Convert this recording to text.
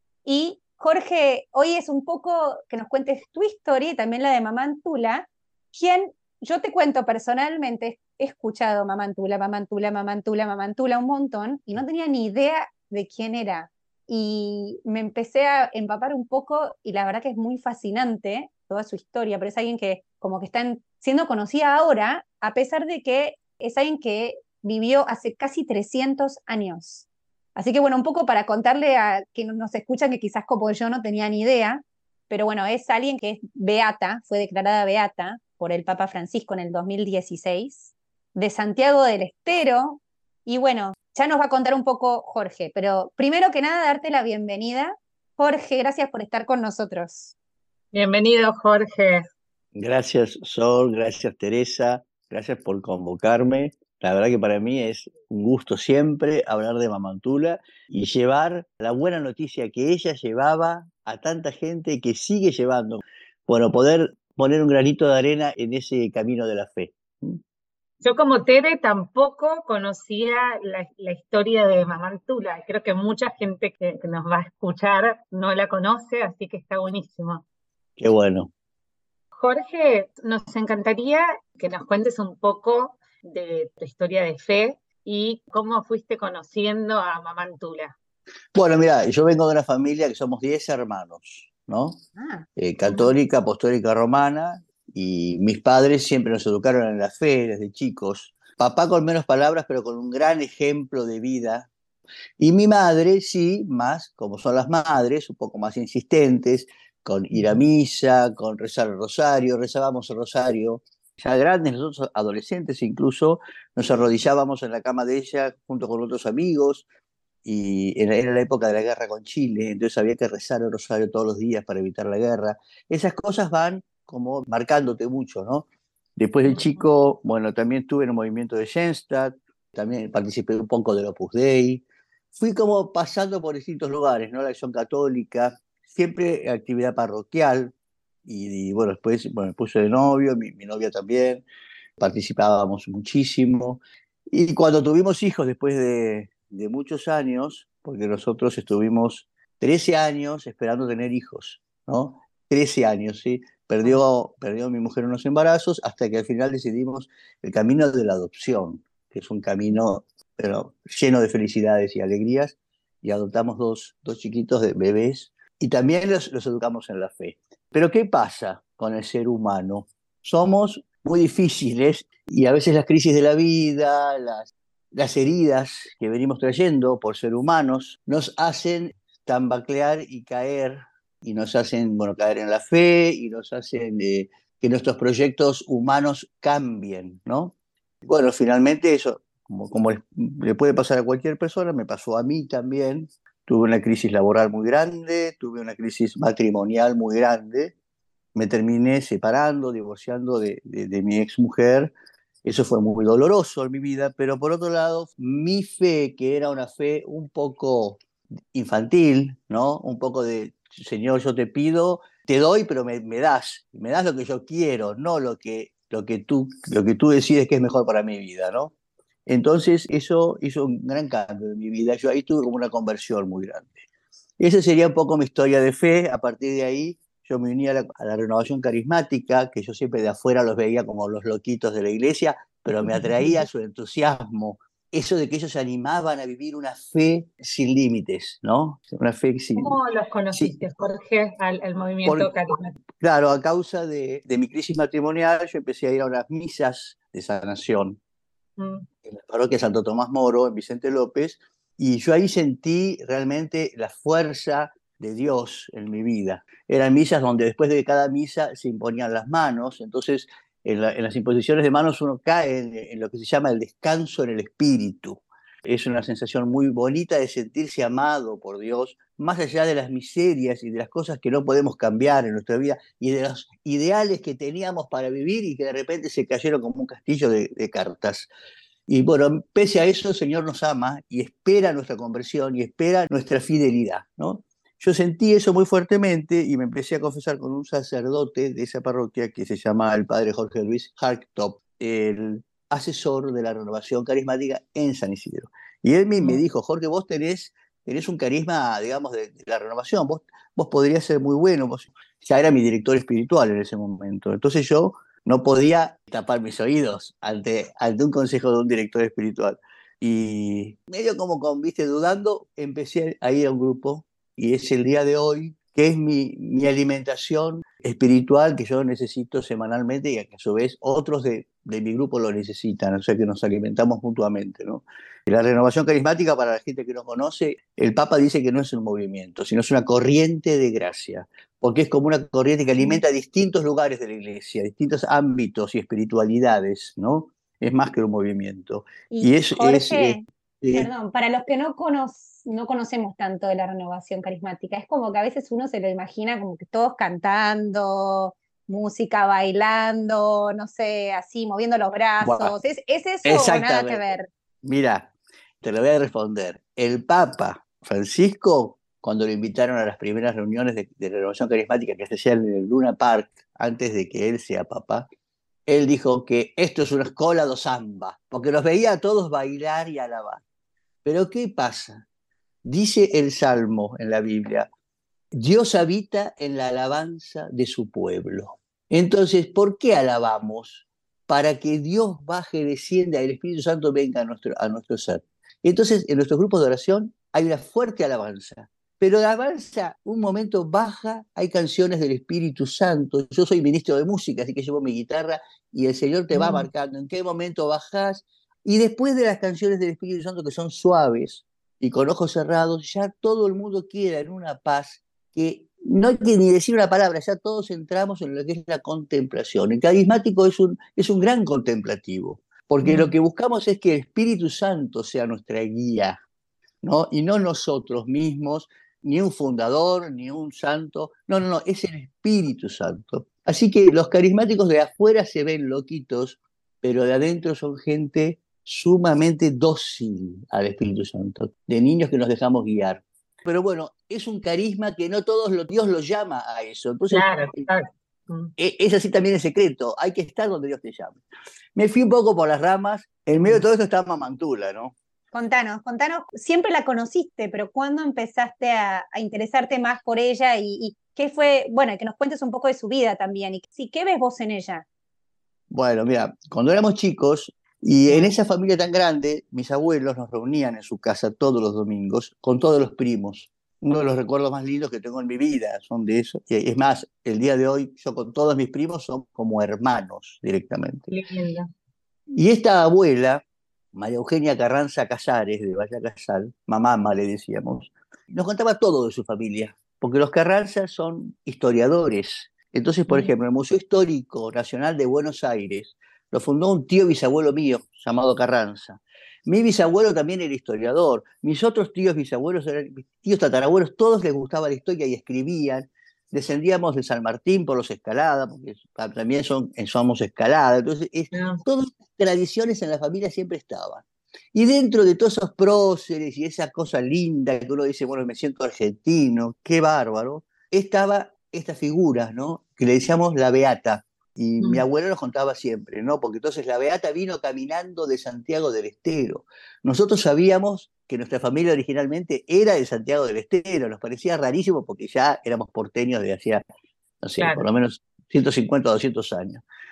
y Jorge, hoy es un poco que nos cuentes tu historia y también la de Mamantula, quien yo te cuento personalmente, he escuchado Mamantula, Mamantula, Mamantula, Mamantula un montón y no tenía ni idea de quién era. Y me empecé a empapar un poco y la verdad que es muy fascinante toda su historia, pero es alguien que como que está siendo conocida ahora, a pesar de que es alguien que vivió hace casi 300 años. Así que bueno, un poco para contarle a quienes nos escuchan que quizás como yo no tenía ni idea, pero bueno, es alguien que es beata, fue declarada beata por el Papa Francisco en el 2016, de Santiago del Estero, y bueno, ya nos va a contar un poco Jorge, pero primero que nada darte la bienvenida. Jorge, gracias por estar con nosotros. Bienvenido, Jorge. Gracias, Sol, gracias, Teresa, gracias por convocarme la verdad que para mí es un gusto siempre hablar de Mamantula y llevar la buena noticia que ella llevaba a tanta gente que sigue llevando. Bueno, poder poner un granito de arena en ese camino de la fe. Yo como Tere tampoco conocía la, historia de Mamantula. Creo que mucha gente que, que nos va a escuchar no la conoce, así que está buenísimo. Qué bueno. Jorge, nos encantaría que nos cuentes un poco de tu historia de fe y cómo fuiste conociendo a Mamantula. Bueno, mira, yo vengo de una familia que somos 10 hermanos, ¿no? Ah, eh, católica, apostólica romana, y mis padres siempre nos educaron en la fe desde chicos. Papá con menos palabras, pero con un gran ejemplo de vida. Y mi madre, sí, más, como son las madres, un poco más insistentes, con ir a misa, con rezar el rosario, rezábamos el rosario ya grandes, nosotros adolescentes incluso, nos arrodillábamos en la cama de ella junto con otros amigos, y era la época de la guerra con Chile, entonces había que rezar el rosario todos los días para evitar la guerra. Esas cosas van como marcándote mucho, ¿no? Después del chico, bueno, también estuve en el movimiento de Schenstadt, también participé un poco del Opus Dei, fui como pasando por distintos lugares, ¿no? La acción católica, siempre actividad parroquial, y, bueno, después bueno, me puse de novio, mi, novia también, participábamos muchísimo. Y cuando tuvimos hijos, después de, de muchos años, porque nosotros estuvimos 13 años esperando tener hijos, ¿no? 13 años, ¿sí? Perdió, perdió mi mujer unos embarazos hasta que al final decidimos el camino de la adopción, que es un camino pero, lleno de felicidades y alegrías, y adoptamos dos, dos chiquitos de bebés y también los, los educamos en la fe. Pero ¿qué pasa con el ser humano? Somos muy difíciles y a veces las crisis de la vida, las, las heridas que venimos trayendo por ser humanos, nos hacen tambaclear y caer, y nos hacen bueno, caer en la fe, y nos hacen eh, que nuestros proyectos humanos cambien, ¿no? Bueno, finalmente eso, como, como le puede pasar a cualquier persona, me pasó a mí también, tuve una crisis laboral muy grande, tuve una crisis matrimonial muy grande, me terminé separando, divorciando de, de, mi ex mujer. Eso fue muy doloroso en mi vida, pero por otro lado, mi fe, que era una fe un poco infantil, ¿no? Un poco de, Señor, yo te pido te doy, pero me, das, me das lo que yo quiero, no lo que, lo que, tú, lo que tú decides que es mejor para mi vida, ¿no? Entonces eso hizo un gran cambio en mi vida. Yo ahí tuve como una conversión muy grande. Esa sería un poco mi historia de fe. A partir de ahí yo me uní a la, renovación carismática, que yo siempre de afuera los veía como los loquitos de la iglesia, pero me atraía su entusiasmo, eso de que ellos se animaban a vivir una fe sin límites, ¿no? Una fe sin... ¿Cómo los conociste, Jorge, al, movimiento carismático? Claro, a causa de, de, mi crisis matrimonial, yo empecé a ir a unas misas de sanación Mm. en la parroquia Santo Tomás Moro, en Vicente López, y yo ahí sentí realmente la fuerza de Dios en mi vida. Eran misas donde después de cada misa se imponían las manos, entonces en, las imposiciones de manos uno cae en, lo que se llama el descanso en el espíritu. Es una sensación muy bonita de sentirse amado por Dios, más allá de las miserias y de las cosas que no podemos cambiar en nuestra vida y de los ideales que teníamos para vivir y que de repente se cayeron como un castillo de, cartas. Y bueno, pese a eso, el Señor nos ama y espera nuestra conversión y espera nuestra fidelidad, ¿no? Yo sentí eso muy fuertemente y me empecé a confesar con un sacerdote de esa parroquia que se llama el padre Jorge Luis Harktop, el asesor de la renovación carismática en San Isidro. Y él me, dijo, Jorge, vos tenés, tenés un carisma, digamos, de, la renovación, vos, vos podrías ser muy bueno, ya era mi director espiritual en ese momento. Entonces yo no podía tapar mis oídos ante, ante un consejo de un director espiritual. Y medio como con, viste, dudando, empecé a ir a un grupo y es el día de hoy que es mi, mi alimentación espiritual que yo necesito semanalmente y a su vez otros de, de mi grupo lo necesitan, o sea que nos alimentamos mutuamente. ¿no? La renovación carismática, para la gente que no conoce, el Papa dice que no es un movimiento, sino es una corriente de gracia, porque es como una corriente que alimenta distintos lugares de la iglesia, distintos ámbitos y espiritualidades, ¿no? Es más que un movimiento. Y, es, Jorge, perdón, para los que no, no conocemos tanto de la renovación carismática, es como que a veces uno se lo imagina como que todos cantando, música, bailando, no sé, así, moviendo los brazos. ¿Es, eso o nada que ver? Mira, te lo voy a responder. El Papa Francisco, cuando lo invitaron a las primeras reuniones de, renovación carismática que se hacían en el Luna Park, antes de que él sea Papa, él dijo que esto es una escuela de samba, porque los veía a todos bailar y alabar. Pero ¿qué pasa? Dice el Salmo en la Biblia, Dios habita en la alabanza de su pueblo. Entonces, ¿por qué alabamos? Para que Dios baje, descienda, el Espíritu Santo venga a nuestro, a nuestro ser. Entonces, en nuestros grupos de oración hay una fuerte alabanza. Pero la alabanza, un momento baja, hay canciones del Espíritu Santo. Yo soy ministro de música, así que llevo mi guitarra y el Señor te va mm. marcando en qué momento bajas. Y después de las canciones del Espíritu Santo que son suaves y con ojos cerrados, ya todo el mundo queda en una paz que no hay que ni decir una palabra, ya todos entramos en lo que es la contemplación. El carismático es un, es un gran contemplativo, porque lo mm. que buscamos es que el Espíritu Santo sea nuestra guía, ¿no? Y no nosotros mismos, ni un fundador, ni un santo. No, no, no, es el Espíritu Santo. Así que los carismáticos de afuera se ven loquitos, pero de adentro son gente sumamente dócil al Espíritu Santo, de niños que nos dejamos guiar pero bueno, es un carisma que no todos los, Dios lo llama a eso. Entonces, claro, eh, claro. E, es así también el secreto, hay que estar donde Dios te llame. Me fui un poco por las ramas, en medio de todo esto está Mamantula, ¿no? Contanos, contanos, siempre la conociste, pero ¿cuándo empezaste a, interesarte más por ella y, qué fue, bueno, que nos cuentes un poco de su vida también y, y qué ves vos en ella? Bueno, mira, cuando éramos chicos, y en esa familia tan grande, mis abuelos nos reunían en su casa todos los domingos con todos los primos. Uno de los recuerdos más lindos que tengo en mi vida son de eso. Y es más, el día de hoy yo con todos mis primos son como hermanos directamente. Y esta abuela, María Eugenia Carranza Casares, de Valle Casal, mamá le decíamos, nos contaba todo de su familia, porque los Carranza son historiadores. Entonces, por ejemplo, el Museo Histórico Nacional de Buenos Aires lo fundó un tío bisabuelo mío llamado Carranza. Mi bisabuelo también era historiador. Mis otros tíos bisabuelos, eran, tíos tatarabuelos, todos les gustaba la historia y escribían. Descendíamos de San Martín por los Escalada, porque también son, somos Escalada. Entonces, ah. todas las tradiciones en la familia siempre estaban. Y dentro de todos esos próceres y esa cosa linda que uno dice, bueno, me siento argentino, qué bárbaro, estaba esta figura, ¿no? Que le decíamos la Beata. Y mi mm. abuelo nos contaba siempre, ¿no? Porque entonces la Beata vino caminando de Santiago del Estero. Nosotros sabíamos que nuestra familia originalmente era de Santiago del Estero. Nos parecía rarísimo porque ya éramos porteños de hacía, no sé, por lo menos 150 o 200 años.